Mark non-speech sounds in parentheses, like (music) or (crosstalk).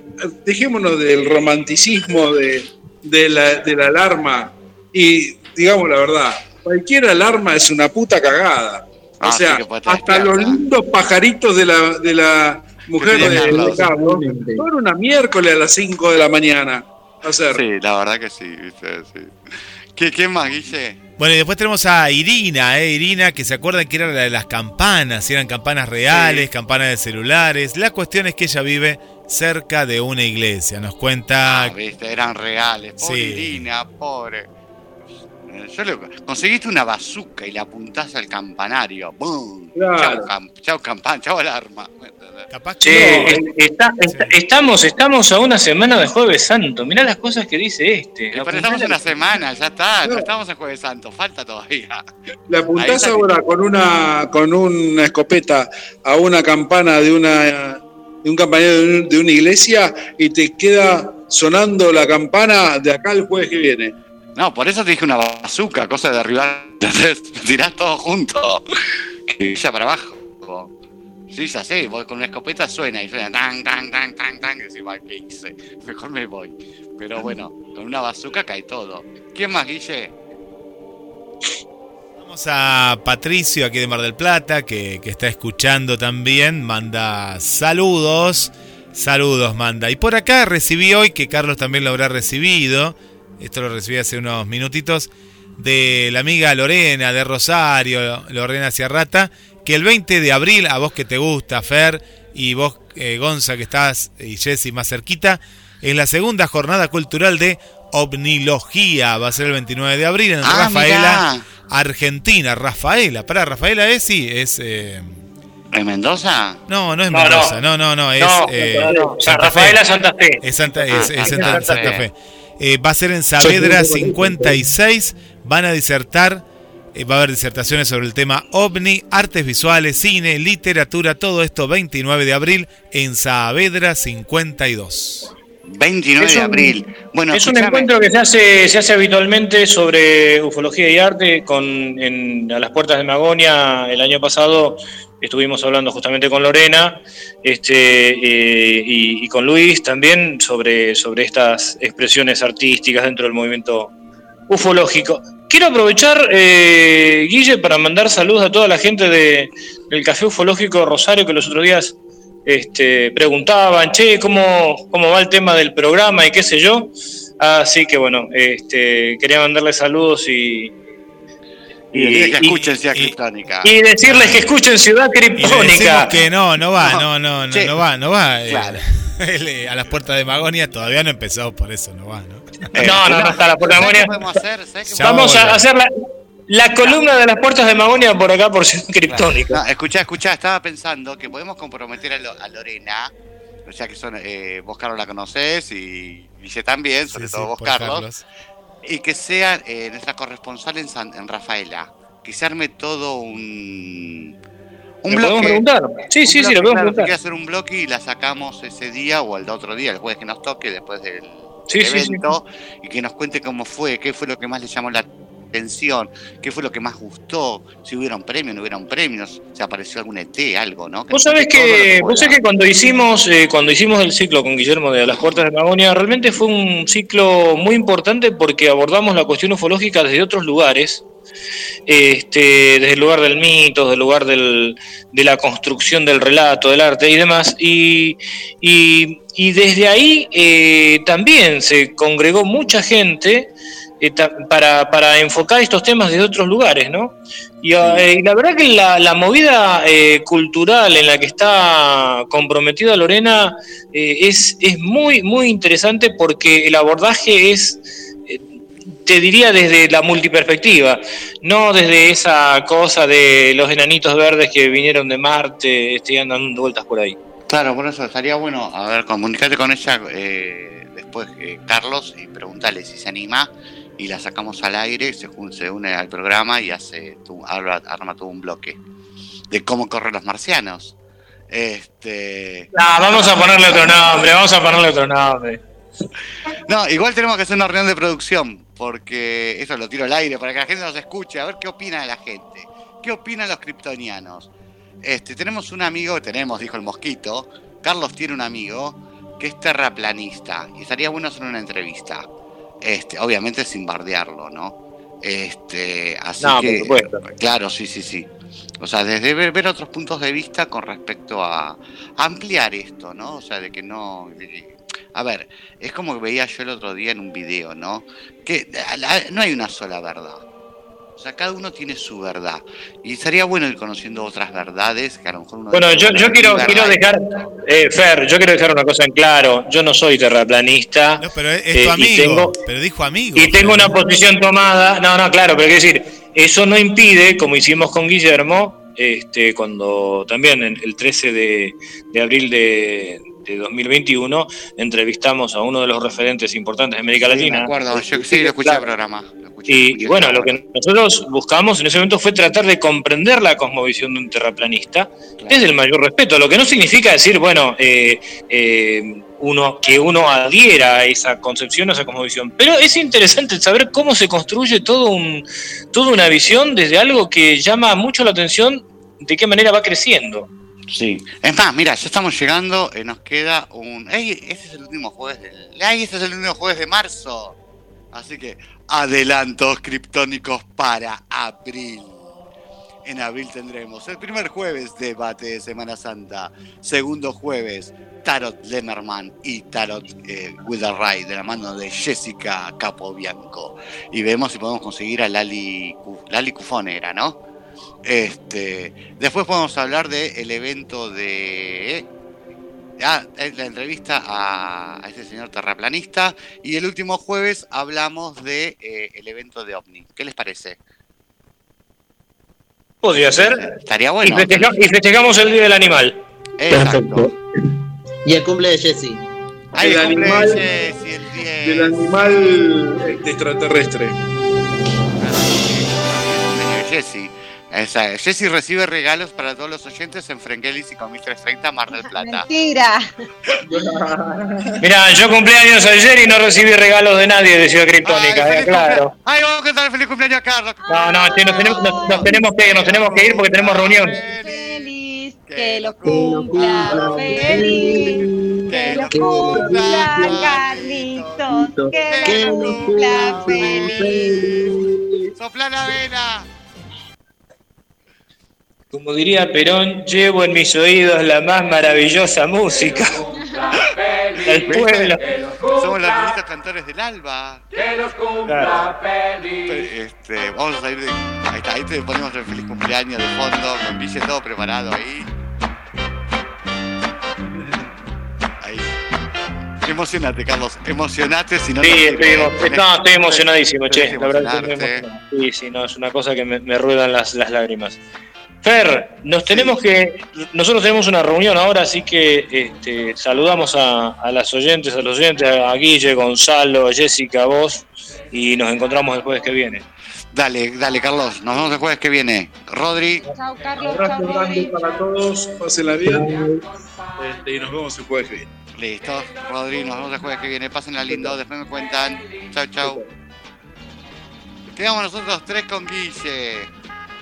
dejémonos del romanticismo de, de la, de la alarma y digamos la verdad, cualquier alarma es una puta cagada. Ah, o sí sea, hasta los lindos pajaritos de la, de la mujer de, de. Carlos, son una miércoles a las 5 de la mañana. Sea, Sí, la verdad que sí, viste, sí. ¿Qué, ¿Quién más, Guille? Bueno, y después tenemos a Irina, ¿eh? Irina, que se acuerdan que era la de las campanas, eran campanas reales, Sí. campanas de celulares. La cuestión es que ella vive cerca de una iglesia. Nos cuenta. Ah, viste, eran reales. Pobre Sí. Pobre. Yo le, conseguiste una bazuca y la apuntás al campanario. ¡Bum! Claro. Chau, cam- chau campana, chau alarma. capaz que Che, no, es- está- está- estamos, estamos a una semana de Jueves Santo. Mirá las cosas que dice este. Pero estamos en una semana, ya está. No estamos en Jueves Santo, falta todavía. Le Ahí apuntás ahora con una con una escopeta a una campana de una de un campanero de, un- de una iglesia y te queda sonando la campana de acá el jueves que viene. No, por eso te dije una bazuca, cosa de derribar. (laughs) Tirás todo junto. (laughs) Y ya para abajo. Sí, ya sé, vos con una escopeta suena y suena tan, tan, tan, tan, tan. Y decís, "Ay, ¿qué hice? (laughs) Mejor me voy. Pero bueno, con una bazuca cae todo. ¿Quién más, Guille? Vamos a Patricio, aquí de Mar del Plata, que, está escuchando también. Manda saludos. Saludos, manda. Y por acá recibí hoy, que Carlos también lo habrá recibido. Esto lo recibí hace unos minutitos. De la amiga Lorena de Rosario, Lorena Ciarrata, que el 20 de abril, a vos que te gusta, Fer, y vos, eh, Gonza, que estás, y Jessy más cerquita, es la segunda jornada cultural de ovnilogía. Va a ser el 29 de abril en Ah, Rafaela, mirá. Argentina. Rafaela, para Rafaela es sí, es... eh, ¿En Mendoza? no, no es No, Mendoza, no. no, no, no, es... No, eh, no, no. Santa Rafaela Fe. Santa Fe. Es Santa, es, Ah, es Santa Santa, Fe. Santa Fe. Eh, va a ser en Saavedra 56. Van a disertar. va a haber disertaciones sobre el tema ovni, artes visuales, cine, literatura, todo esto 29 de abril en Saavedra 52. 29 Es de abril. Bueno, es un encuentro que se hace, se hace habitualmente sobre ufología y arte con, en, a las puertas de Magonia. El año pasado estuvimos hablando justamente con Lorena este, eh, y, y con Luis también sobre, sobre estas expresiones artísticas dentro del movimiento ufológico. Quiero aprovechar, eh, Guille, para mandar saludos a toda la gente de, del Café Ufológico Rosario que los otros días este, preguntaban, che, ¿cómo, ¿cómo va el tema del programa y qué sé yo? Así que bueno, este, quería mandarles saludos y, Y decirles que y- escuchen Ciudad Criptónica. y decirles que escuchen Ciudad Y Criptónica. que no, no va, No, no, no, va, no va. eh, claro. eh, a las puertas de Magonia todavía no empezó, por eso no va, ¿no? Eh, No, no, no está la puerta de ¿sabés qué Magonia. Vamos a hacer la, la columna de las puertas de Magonia por acá por Ciudad Criptónica. No, escuchá, escuchá, estaba pensando que podemos comprometer a, Lo- a Lorena, o sea que son, eh, vos Carlos la conocés y Guille también, sobre Sí, todo sí, vos Carlos, y que sea eh, nuestra corresponsal en, San- en Rafaela, que se arme todo un... Un ¿Le podemos bloque. preguntar? Sí, Un sí, sí, lo podemos claro, preguntar. Hacer un bloque y la sacamos ese día o el otro día, el jueves que nos toque, después del Sí, sí, sí. evento, y que nos cuente cómo fue, qué fue lo que más le llamó la atención, qué fue lo que más gustó, si hubieron premios, no hubieron premios, si apareció algún ET, algo, ¿no? Que Vos sabés que, pueda. vos sabés que cuando hicimos, eh, cuando hicimos el ciclo con Guillermo de las puertas de Magonia, realmente fue un ciclo muy importante porque abordamos la cuestión ufológica desde otros lugares, este, desde el lugar del mito, desde el lugar del- de la construcción del relato, del arte y demás. Y, y- y desde ahí eh, también se congregó mucha gente para, para enfocar estos temas desde otros lugares, ¿no? Y, eh, y la verdad que la, la movida eh, cultural en la que está comprometida Lorena eh, es, es muy, muy interesante porque el abordaje es, eh, te diría, desde la multiperspectiva, no desde esa cosa de los enanitos verdes que vinieron de Marte este, y andan dando vueltas por ahí. Claro, por eso estaría bueno, a ver, comunicarte con ella eh, después, eh, Carlos, y preguntarle si se anima y la sacamos al aire, se, se une al programa y hace tu- arma, arma todo un bloque de cómo corren los marcianos. Este, Ah, vamos a ponerle otro nombre, vamos a ponerle otro nombre. no, igual tenemos que hacer una reunión de producción, porque eso lo tiro al aire para que la gente nos escuche, a ver qué opina la gente, qué opinan los kryptonianos. Este, tenemos un amigo, tenemos, dijo el mosquito, Carlos tiene un amigo que es terraplanista y estaría bueno hacer una entrevista. Este, obviamente sin bardearlo, ¿no? Este, así No, que supuesto. claro, sí, sí, sí. O sea, desde ver, ver otros puntos de vista con respecto a, ampliar esto, ¿no? O sea, de que no de a ver, es como que veía yo el otro día en un video, ¿no? Que la- no hay una sola verdad. O sea, cada uno tiene su verdad. Y estaría bueno ir conociendo otras verdades que a lo mejor uno Bueno, yo, yo quiero, quiero dejar, eh, Fer, yo quiero dejar una cosa en claro. Yo no soy terraplanista. No, pero es, es eh, tu amigo. tengo- pero dijo amigo. Y tengo una posición tomada. No, no, claro, pero quiero decir, eso no impide, como hicimos con Guillermo, este, cuando también en el 13 de, de abril de, de 2021 entrevistamos a uno de los referentes importantes de América Sí, Latina. me acuerdo, yo sí lo escuché Claro. el programa. Y, bueno, lo que nosotros buscamos en ese momento fue tratar de comprender la cosmovisión de un terraplanista desde el mayor respeto, lo que no significa decir, bueno, eh, eh, uno que uno adhiera a esa concepción, a esa cosmovisión, pero es interesante saber cómo se construye todo un, toda una visión desde algo que llama mucho la atención de qué manera va creciendo. Sí. Es más, mira, ya estamos llegando, eh, nos queda un... ¡Ey! Este es el último jueves del... ¡Ey! Este es el último jueves de marzo. Así que adelantos criptónicos para abril. En abril tendremos el primer jueves debate de Semana Santa, segundo jueves Tarot Lemerman y Tarot eh, Ray de la mano de Jessica Capobianco. Y vemos si podemos conseguir a Lali, Lali Cufón era, ¿no? Este, después podemos hablar del evento de ah, la entrevista a, a este señor terraplanista. Y el último jueves hablamos de eh, el evento de OVNI. ¿Qué les parece? Podría ser. Estaría bueno. Y, festeja- y festejamos el Día del Animal. Exacto. Y el cumple de Jesse. Ay, El el cumple animal- de Jessy, el 10. Del animal extraterrestre. Señor Esa, Jessy recibe regalos para todos los oyentes en Frengelis y con 1330 Mar del Plata. Mentira. (laughs) Mirá, yo cumpleaños ayer y no recibí regalos de nadie de Ciudad Criptónica, eh, claro. Ay, vamos a cantar feliz cumpleaños a Carlos. No, no, che, nos tenemos, nos, nos tenemos que ir, nos tenemos que ir porque tenemos reunión. Feliz, que lo cumpla feliz, que lo cumpla Carlitos, que lo cumpla feliz. Sopla la vela. Como diría Perón, llevo en mis oídos la más maravillosa música. (laughs) El pueblo. Somos los niñitos cantores del alba. Claro. Este, vamos a salir de. Ahí está, ahí te ponemos el feliz cumpleaños de fondo, con Guille todo preparado ahí. Ahí. Emocionate, Carlos. Emocionate, si no. Sí, estoy, no, estoy emocionadísimo, che. Que La verdad que estoy emocionado. Sí, sí, no, es una cosa que me, me ruedan las, las lágrimas. Fer, nos tenemos que. Nosotros tenemos una reunión ahora, así que este, saludamos a, a las oyentes, a los oyentes, a Guille, Gonzalo, Jessica, vos, y nos encontramos el jueves que viene. Dale, dale, Carlos. Nos vemos el jueves que viene. Rodri. Chao, Carlos. Abrazo Chao, grande para todos, pásenla bien. Este, y nos vemos el jueves que viene. Listo. Rodri, nos vemos el jueves que viene. Pásenla lindo, después me cuentan. Chau, chau. Quedamos nosotros tres con Guille.